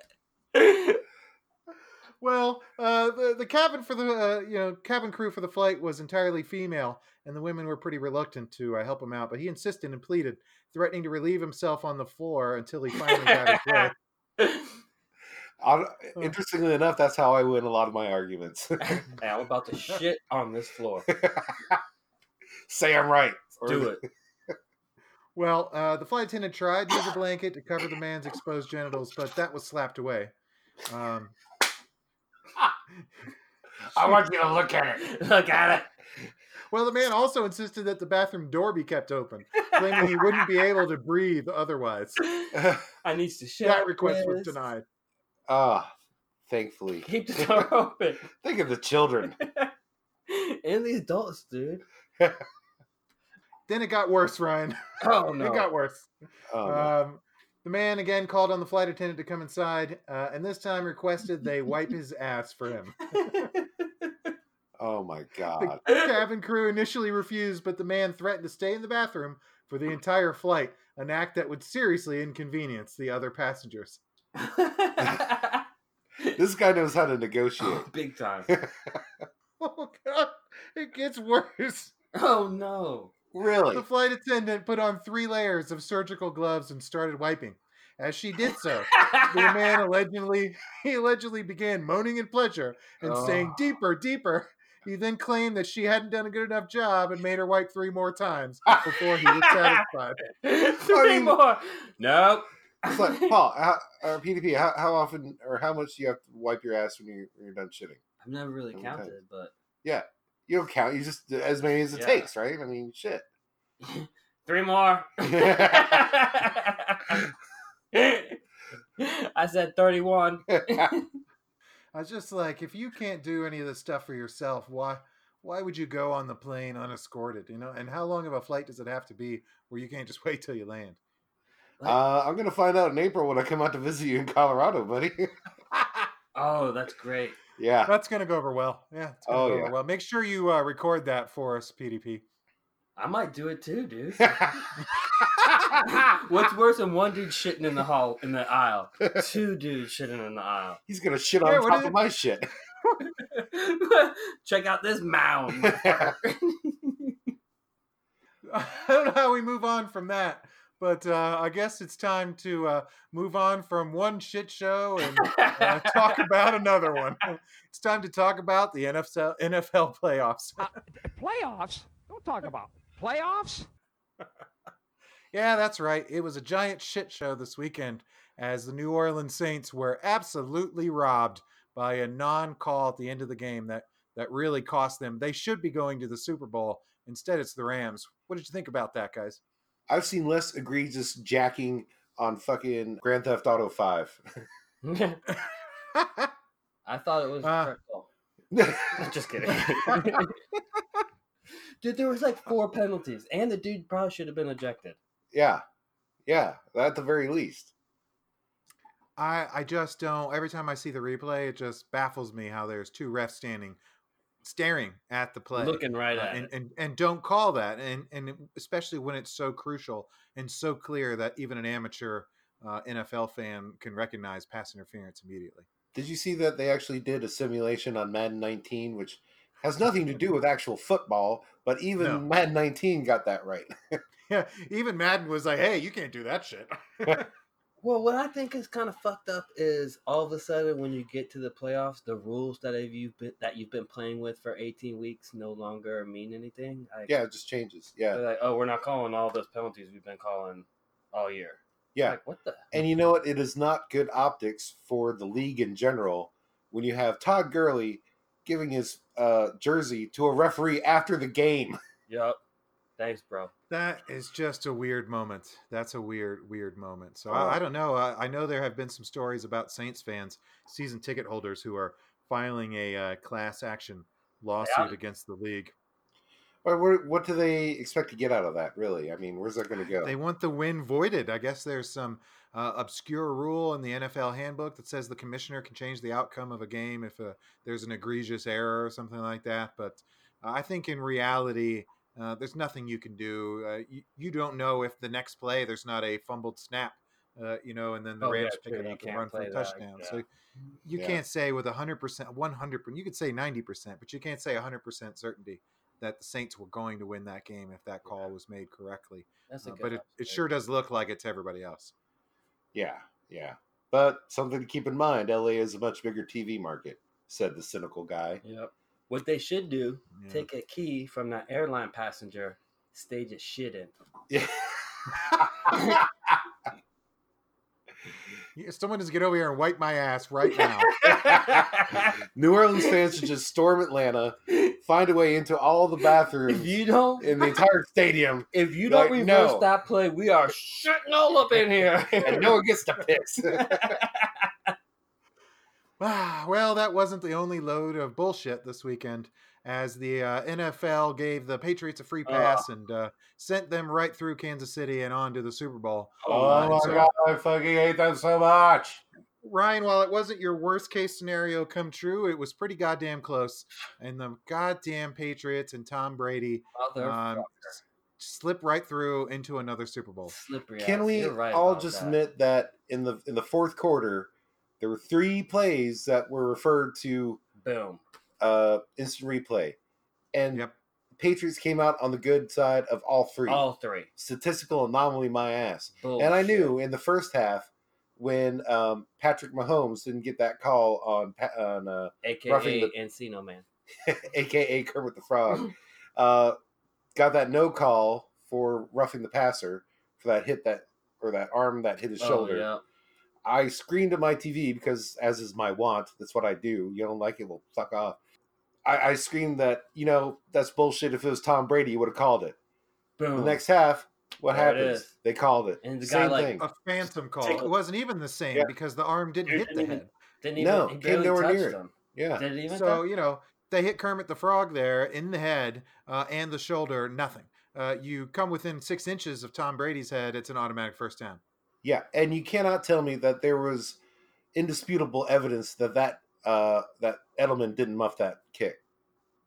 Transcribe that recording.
Well, uh, the, the cabin for the uh, you know cabin crew for the flight was entirely female, and the women were pretty reluctant to uh, help him out. But he insisted and pleaded, threatening to relieve himself on the floor until he finally got his way. I, interestingly enough, that's how I win a lot of my arguments. Hey, I'm about to shit on this floor. Say I'm right. Or Do it. Well, uh, the flight attendant tried to use a blanket to cover the man's exposed genitals, but that was slapped away. Um, I want you to look at it. Look at well, the man also insisted that the bathroom door be kept open, claiming he wouldn't be able to breathe otherwise. it. I need to shit. That request was Yes. denied. Ah, thankfully. Keep the door open. Think of the children. and the adults, dude. Then it got worse, Ryan. Oh It got worse. Oh, no. Um, the man again called on the flight attendant to come inside, uh, and this time requested they wipe his ass for him. oh my The god. cabin crew initially refused, but the man threatened to stay in the bathroom for the entire flight, an act that would seriously inconvenience the other passengers. This guy knows how to negotiate. Big time. Oh, God, it gets worse. Oh no. Really? The flight attendant put on three layers of surgical gloves and started wiping. As she did so, the man allegedly he allegedly began moaning in pleasure and saying Oh. deeper, deeper. He then claimed that she hadn't done a good enough job and made her wipe three more times before he was satisfied. Three mean- more. Nope. It's like, Paul, how, uh, or PDP, how, how often or how much do you have to wipe your ass when you're, when you're done shitting? I've never really Okay. counted, but You don't count. You just do as many as it Yeah. takes, right? I mean, shit. three more. I said 31. I was just like, if you can't do any of this stuff for yourself, why why would you go on the plane unescorted? You know, and how long of a flight does it have to be where you can't just wait till you land? Uh, I'm gonna find out in April when I come out to visit you in Colorado, buddy. Oh, that's great. yeah. That's gonna go over well. Yeah, it's gonna Oh, go over yeah. well. Make sure you uh, record that for us, PDP. I might do it too, dude. What's worse than one dude shitting in the hall in the aisle? Two dudes shitting in the aisle. He's gonna shit on Yeah, what top is of it? my shit. Check out this mound. I don't know how we move on from that, but uh, I guess it's time to uh, move on from one shit show and uh, talk about another one. It's time to talk about the NFL NFL playoffs. Uh, Playoffs? Don't talk about playoffs. Yeah, that's right. It was a giant shit show this weekend as the New Orleans Saints were absolutely robbed by a non-call at the end of the game that that really cost them. They should be going to the Super Bowl. Instead, it's the Rams. What did you think about that, guys? I've seen less egregious jacking on fucking Grand Theft Auto Five. I thought it was Uh, hurtful. Just kidding. dude, there was like four penalties, and the dude probably should have been ejected. yeah, yeah, at the very least. I I just don't. Every time I see the replay, it just baffles me how there's two refs standing, staring at the play, Looking right uh, at and, it. and and don't call that, and and especially when it's so crucial and so clear that even an amateur uh, NFL fan can recognize pass interference immediately. Did you see that they actually did a simulation on Madden 19, which has nothing to do with actual football, but even No. Madden 19 got that right. Yeah, even Madden was like, "Hey, you can't do that shit." Well, what I think is kind of fucked up is all of a sudden when you get to the playoffs, the rules that have you been that you've been playing with for eighteen weeks no longer mean anything. Like, yeah, it just changes. Yeah. they're like, oh, we're not calling all those penalties we've been calling all year. Yeah. like, what the? And you know what? It is not good optics for the league in general when you have Todd Gurley giving his uh, jersey to a referee after the game. Yup. Thanks, bro. that is just a weird moment. That's a weird, weird moment. So Oh. I, I don't know. I, I know there have been some stories about Saints fans, season ticket holders, who are filing a uh, class action lawsuit against the league. But what, what do they expect to get out of that, really? I mean, where's that going to go? They want the win voided. I guess there's some uh, obscure rule in the NFL handbook that says the commissioner can change the outcome of a game if uh there's an egregious error or something like that. But uh, I think in reality, uh, there's nothing you can do. Uh, you, you don't know if the next play there's not a fumbled snap uh, you know, and then the Oh, yeah, Rams true, pick it up you and can't run for play a that, touchdown. So yeah. you Yeah. can't say with 100%, 100%, you could say 90%, but you can't say 100% certainty that the Saints were going to win that game if that call was made correctly. That's a Uh, good but it, it sure does look like it to everybody else. Yeah, yeah. But something to keep in mind: LA is a much bigger TV market," said the cynical guy. observation. Yep. What they should do, Yeah. take a key from that airline passenger, stage a shit in. Yeah. Yeah, Someone just get over here and wipe my ass right now. New Orleans fans should just storm Atlanta, find a way into all the bathrooms If you don't in the entire stadium, if you don't Like, reverse no. that play, we are shitting all up in here. and no one gets to piss. Ah, well, that wasn't the only load of bullshit this weekend, as the uh, NFL gave the Patriots a free pass and uh, sent them right through Kansas City and on to the Super Bowl. oh my god, I fucking hate them so much. Ryan, while it wasn't your worst case scenario come true, it was pretty goddamn close. And the goddamn Patriots and Tom Brady um, Motherfucker. s- slip right through into another Super Bowl. Slippery Can ass. we You're right all about just that. admit that in the in the fourth quarter, there were three plays that were referred to Boom. uh, instant replay, and Yep. Patriots came out on the good side of all three. All three. Statistical anomaly, my ass. Bullshit. and I knew in the first half when um, Patrick Mahomes didn't get that call on Pa- on uh, roughing AKA the- Encino Man. AKA Kermit the Mm. Frog, uh, got that no call for roughing the passer for that hit that or that arm that hit his shoulder. Oh, I screamed at my TV because, as is my want, that's what I do. You don't like it, well, fuck off. I, I screamed that, you know, that's bullshit. If it was Tom Brady, you would have called it. yeah. Boom. The next half, what Mm. There it happens? is. They called it. And the guy, Same like, thing. A phantom call. Tickle. It wasn't even the same Yeah. because the arm didn't Dude, hit the didn't even- head. Didn't even, No, he came barely nowhere touched near it. him. Yeah. Didn't even So touch you know they hit Kermit the Frog there in the head uh, and the shoulder. Nothing. Uh, you come within six inches of Tom Brady's head, it's an automatic first down. Yeah. And you cannot tell me that there was indisputable evidence that that, uh, that Edelman didn't muff that kick.